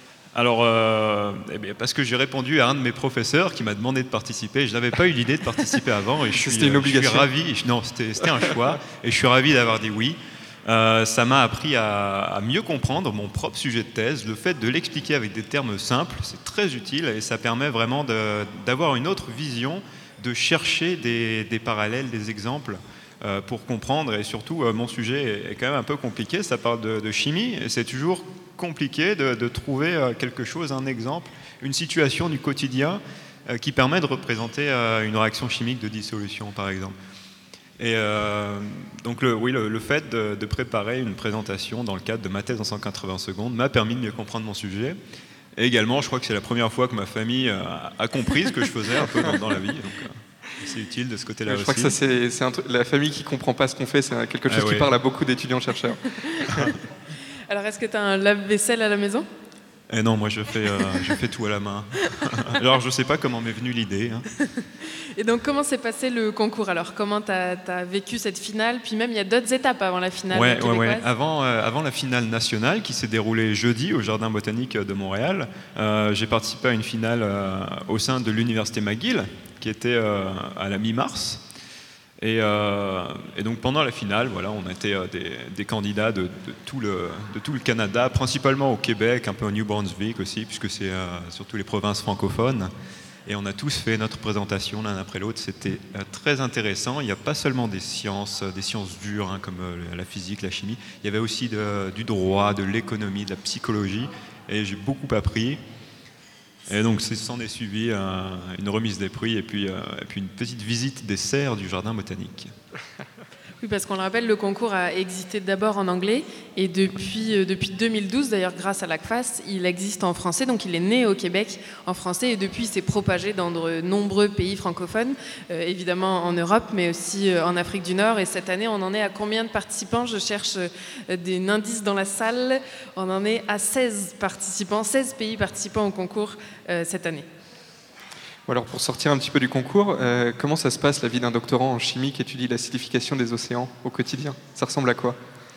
Alors, euh, eh bien, parce que j'ai répondu à un de mes professeurs qui m'a demandé de participer. Je n'avais pas eu l'idée de participer avant et je suis, C'était une euh, je suis obligation. ravi. Non, c'était c'était un choix et je suis ravi d'avoir dit oui. Euh, ça m'a appris à, mieux comprendre mon propre sujet de thèse. Le fait de l'expliquer avec des termes simples, c'est très utile et ça permet vraiment d'avoir une autre vision, de chercher des, parallèles, des exemples euh, pour comprendre. Et surtout, euh, mon sujet est, quand même un peu compliqué. Ça parle de, chimie et c'est toujours compliqué de, trouver quelque chose, un exemple, une situation du quotidien qui permet de représenter une réaction chimique de dissolution, par exemple. Et euh, donc, le, oui, le, le fait de, de préparer une présentation dans le cadre de ma thèse en 180 secondes m'a permis de mieux comprendre mon sujet. Et également, je crois que c'est la première fois que ma famille a compris ce que je faisais un peu dans, dans la vie. Donc, euh, c'est utile de ce côté-là Je aussi. crois que ça, c'est c'est un truc- la famille qui comprend pas ce qu'on fait, c'est quelque chose Ah qui parle à beaucoup d'étudiants-chercheurs. Alors, est-ce que tu as un lave-vaisselle à la maison? Et non, moi je fais, euh, je fais tout à la main. Alors je sais pas comment m'est venue l'idée. hein. Et donc, comment s'est passé le concours Alors, comment tu as, vécu cette finale? Puis même, il y a d'autres étapes avant la finale Ouais, ouais, ouais. Avant, euh, avant la finale nationale qui s'est déroulée jeudi au Jardin botanique de Montréal, euh, j'ai participé à une finale au sein de l'Université McGill qui était à la mi-mars. Et, euh, et donc pendant la finale, voilà, on était euh, des, candidats de, tout le, Canada, principalement au Québec, un peu au New Brunswick aussi, puisque c'est euh, surtout les provinces francophones. Et on a tous fait notre présentation l'un après l'autre. C'était très intéressant. Il n'y a pas seulement des sciences, des sciences dures hein, comme la physique, la chimie. Il y avait aussi du droit, de l'économie, de la psychologie. Et j'ai beaucoup appris. Et donc, s'en est suivi euh, une remise des prix euh, et puis une petite visite des serres du jardin botanique. Oui, parce qu'on le rappelle, le concours a existé d'abord en anglais et depuis, euh, depuis 2012, d'ailleurs grâce à l'ACFAS, il existe en français. Donc il est né au Québec en français et depuis il s'est propagé dans de nombreux pays francophones, euh, évidemment en Europe, mais aussi euh, en Afrique du Nord. Et cette année, on en est à combien de participants? Je cherche des indices dans la salle. On en est à 16 participants, 16 pays participants au concours cette année. Alors pour sortir un petit peu du concours, euh, comment ça se passe la vie d'un doctorant en chimie qui étudie l'acidification des océans au quotidien? Ça ressemble à quoi?